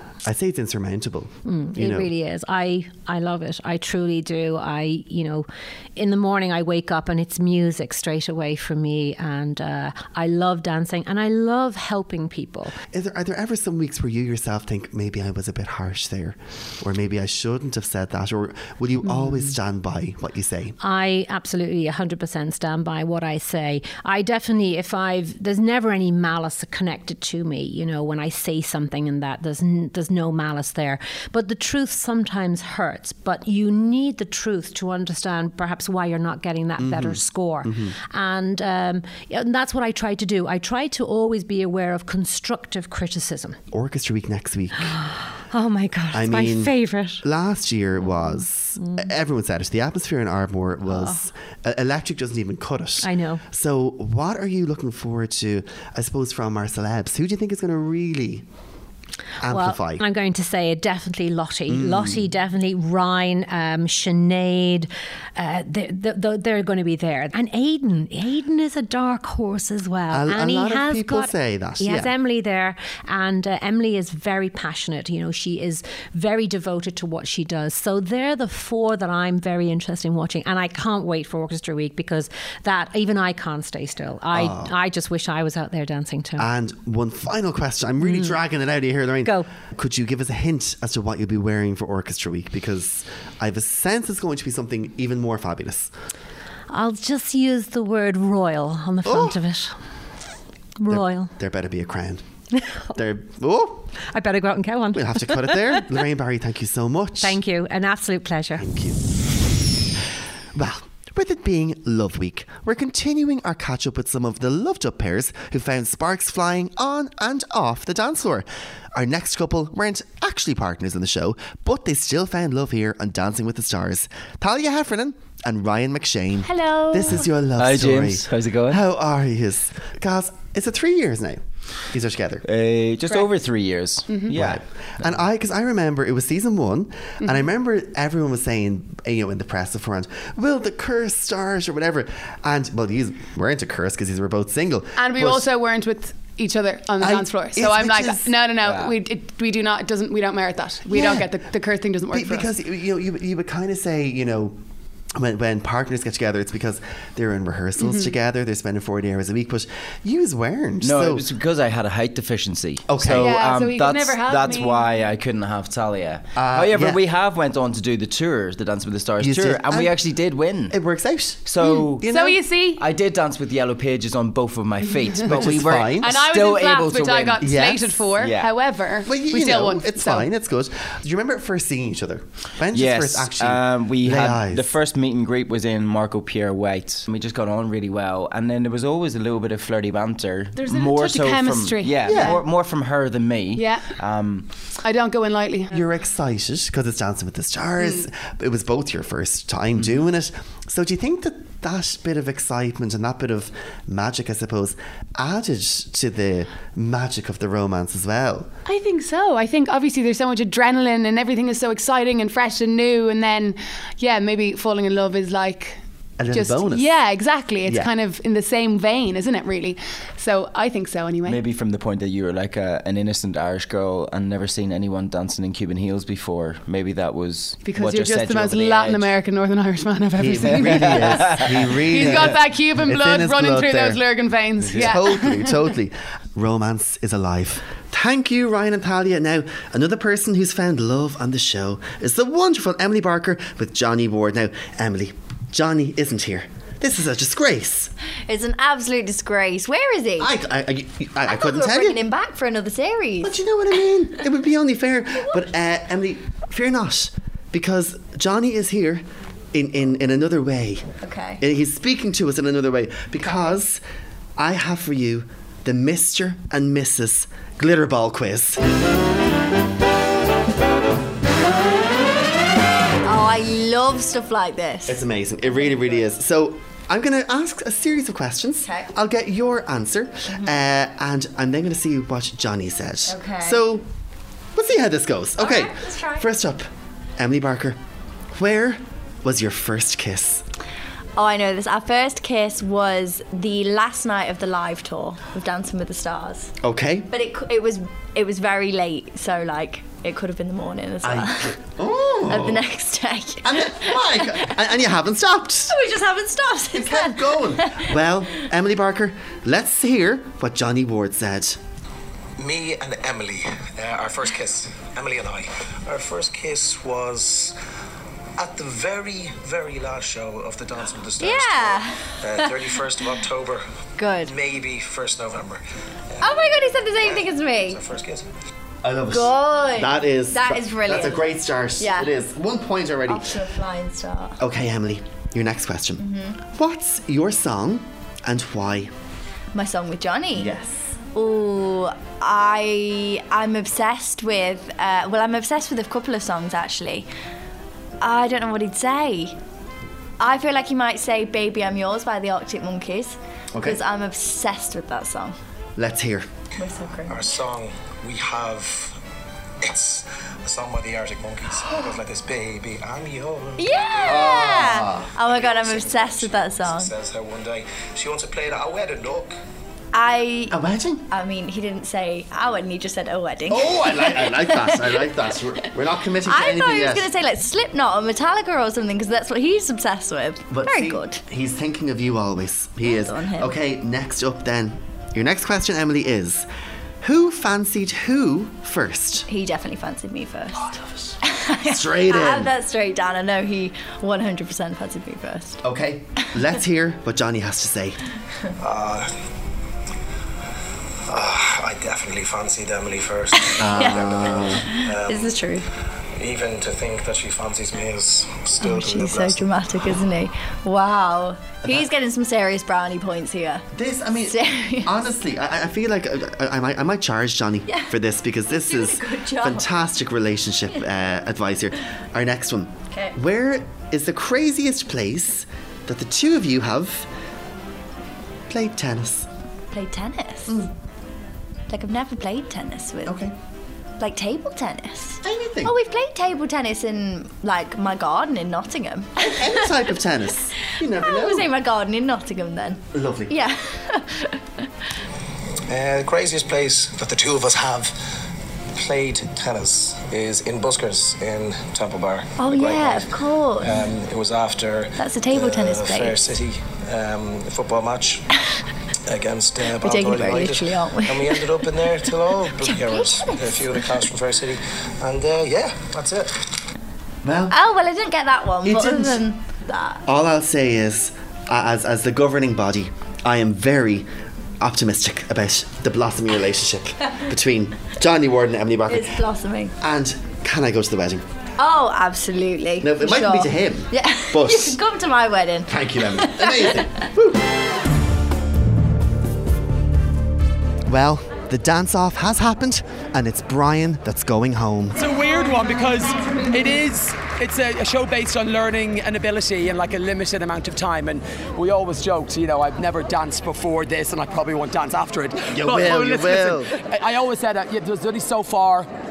I'd say it's insurmountable. you Mm, it know. really is. I I love it. I truly do. I you know, in the morning I wake up and it's music straight away for me, and uh, I love dancing and I love helping people. Is there, are there ever some weeks where you yourself think maybe I was a bit harsh there, or maybe I shouldn't have said that, or will you Mm. always stand by what you say? I absolutely 100% stand by what I say. I definitely, if I've, there's never any malice connected to me, you know, when I say something and that, there's, n- there's no malice there. But the truth sometimes hurts, but you need the truth to understand perhaps why you're not getting Mm-hmm. that better score. And, um, yeah, and that's what I try to do. I try to always be aware of constructive criticism. Orchestra Week next week. Oh my God, it's I my mean, favorite. Mm. Last year was everyone said it. The atmosphere in Ardmore was uh, electric. Doesn't even cut it. Ah. I know. So, what are you looking forward to? I suppose from our celebs, who do you think is going to really amplify? Mm. Well, I'm going to say definitely Lottie. Lottie, definitely Ryan, um, Sinead. Uh, they, they, they're going to be there. And Aiden. Aiden is a dark horse as well. A- a and lot he of has people got, say that, He has yeah. Emily there. And uh, Emily is very passionate. You know, she is very devoted to what she does. So they're the four that I'm very interested in watching. And I can't wait for Orchestra Week because that, even I can't stay still. I, Oh. I just wish I was out there dancing too. and one final question. I'm really dragging it out of here, Lorraine. Mm. Go. Could you give us a hint as to what you'll be wearing for Orchestra Week? Because I have a sense it's going to be something even more fabulous. I'll just use the word royal on the front Oh. of it. Royal. There better be a crown. there. Oh, I better go out and get one. we'll have to cut it there. Lorraine Barry, thank you so much. Thank you. An absolute pleasure. Thank you. Well, with it being Love Week, we're continuing our catch up with some of the loved up pairs who found sparks flying on and off the dance floor. Our next couple weren't actually partners in the show, but they still found love here on Dancing with the Stars. Talia Heffernan and Ryan McShane. Hello. This is your love Hi, story. James. How's it going? How are you? Guys, it's a three years now. These are together. Uh, just over three years. Mm-hmm. Yeah. Mm-hmm. Right. And I, because I remember it was season one, and I remember everyone was saying, eh, you know, in the press beforehand, will the curse start or whatever? And, well, these weren't a curse because these were both single. And we But- also weren't with each other on the I- dance floor. it's So I'm like, because- no, no, no. Yeah. We it, we do not. It doesn't. We don't merit that. We don't Yeah. get the the curse thing. Doesn't work Be- for because us. you know you, you would kind of say you know when, when partners get together it's because they're in rehearsals together they're spending 40 hours a week but yous weren't Mm-hmm. No, so it was because I had a height deficiency. Okay. so, Yeah, so um, he could that's never have that's me. why I couldn't have Talia. However, Uh, yeah. we have went on to do the tour, the Dance with the Stars You tour, did. and we And- actually did win. it Mm, works out so so you see, I did dance with Yellow Pages on both of my feet, but Which we is were and fine. I was still in slaps, able to which win. I got Yes. slated for. Yeah. However, well, you, we you still know, won. It's so. fine. It's good. Do you remember first seeing each other? When did you Yes, first actually um, we lay had eyes? the first meet and greet was in Marco Pierre White, and we just got on really well. And then there was always a little bit of flirty banter, There's a more touch so of chemistry. from yeah, Yeah. More, more from her than me. Yeah. Um, I don't go in lightly. You're excited because it's Dancing with the Stars. It was both your first time doing it. So, do you think that that bit of excitement and that bit of magic, I suppose, added to the magic of the romance as well? I think so. I think obviously there's so much adrenaline and everything is so exciting and fresh and new. And then, yeah, maybe falling in love is like A little bonus. Yeah, exactly. It's Yeah. kind of in the same vein, isn't it? Really. So I think so. Anyway. maybe from the point that you were like a, an innocent Irish girl and never seen anyone dancing in Cuban heels before, maybe that was Because what you're just, just set the you most over the Latin edge. American Northern Irish man I've ever seen. He is. He really He's is. got that Cuban It's in blood his running blood through there. those Lurgan veins. Yeah. Totally, totally. Romance is alive. Thank you, Ryan and Talia. Now, another person who's found love on the show is the wonderful Emily Barker with Johnny Ward. Now, Emily, Johnny isn't here. This is a disgrace. It's an absolute disgrace. Where is he? I, I, I- I, I, thought couldn't we were tell bringing you. him back for another series. But you know what I mean? It would be only fair. But uh, Emily, fear not, because Johnny is here in, in, in another way. Okay. And he's speaking to us in another way because I have for you the Mr. and Mrs. Glitterball quiz. Oh, I love stuff like this. It's amazing. It really, really is. So I'm going to ask a series of questions. Okay. Mm-hmm. I'll get your answer, uh, and I'm then going to see what Johnny said. Okay. So we'll see how this goes. Okay. right, let's try. First up, Emily Barker, where was your first kiss? Oh, I know this. Our first kiss was the last night of the live tour of Dancing with the Stars, Okay. but it c- it was it was very late, so like it could have been the morning as well. I, oh. of the next day. And then, my God. And, and you haven't stopped. Oh, we just haven't stopped since then. Kept going. Well, Emily Barker, let's hear what Johnny Ward said. me and Emily, uh, our first kiss, Emily and I, our first kiss was at the very, very last show of the Dance with the Stars. Yeah. tour, uh, 31st of October. Good. Maybe 1st November. Oh my god, he said the same thing as It's me. our first kiss. I love it. Good. That is That is brilliant. That's a great start. Yeah. Oh. It is. One point already. Off to a flying start. Okay, Emily, your next question. Mm-hmm. What's your song and why? My song with Johnny. Oh, I I'm obsessed with. Uh, well, I'm obsessed with a couple of songs actually. I don't know what he'd say. I feel like he might say "Baby, I'm Yours" by the Arctic Monkeys Okay. because I'm obsessed with that song. Let's hear. We're so cringe. Our song we have, it's a song by the Arctic Monkeys. It goes like this, baby, I'm Ah. yours. Yeah! Oh my god, I'm obsessed with that song. Says her one day, she wants to play it at a wedding, look. I A wedding? I mean, he didn't say our wedding, he just said a wedding. Oh, I like, I like that. I like that. We're, we're not committing to I anything thought he was yet. going to say like Slipknot or Metallica or something because that's what he's obsessed with. But Very see, good. He's thinking of you always. He Well is. done, him. Okay, next up then. Your next question, Emily, is who fancied who first? He definitely fancied me first. Straight I have in. that straight down. I know he 100% fancied me first. Okay, let's hear what Johnny has to say. I definitely fancied Emily first. Ah, This is true. Um, Even to think that she fancies me is still Oh, to be she's so blessed. dramatic, isn't he? Wow. He's getting some serious brownie points here. This, I mean, Serious. honestly, I, I feel like I, I, I, might, I might charge Johnny for this because this Doing a is good job. fantastic relationship uh, advice here. Our next one. 'Kay. Where is the craziest place that the two of you have played tennis? Played tennis. Like, I've never played tennis with. Like, table tennis. Anything. Oh, we've played table tennis in, like, my garden in Nottingham. Any type of tennis. You never I know. was in Oh, my garden in Nottingham then. Lovely. Yeah. Uh, the craziest place that the two of us have played tennis is in Buskers in Temple Bar. Oh, A great yeah, night. of course. Um, it was after That's a table the tennis Fair place. City um, football match against uh, We're taking it Ballinroy very United. literally, aren't we? And we ended up in there till all bloody Champion hours. A tennis. few of the cast from Fair City, and uh, yeah, that's it. Well, Oh, well, I didn't get that one. You but didn't. other than that, all I'll say is, uh, as, as the governing body, I am very optimistic about the blossoming relationship between Johnny Ward and Emily Barker. it's blossoming. and can I go to the wedding? Oh, absolutely. No, it for might sure. be to him. Yeah. But- you can come to my wedding. Thank you, Emily. Amazing. Woo. Well, the dance off has happened, and it's Brian that's going home. It's a weird one because it is. It's a, a show based on learning an ability in like a limited amount of time, and we always joked, you know, I've never danced before this, and I probably won't dance after it. You will, you will. I I always said that yeah, there's only so far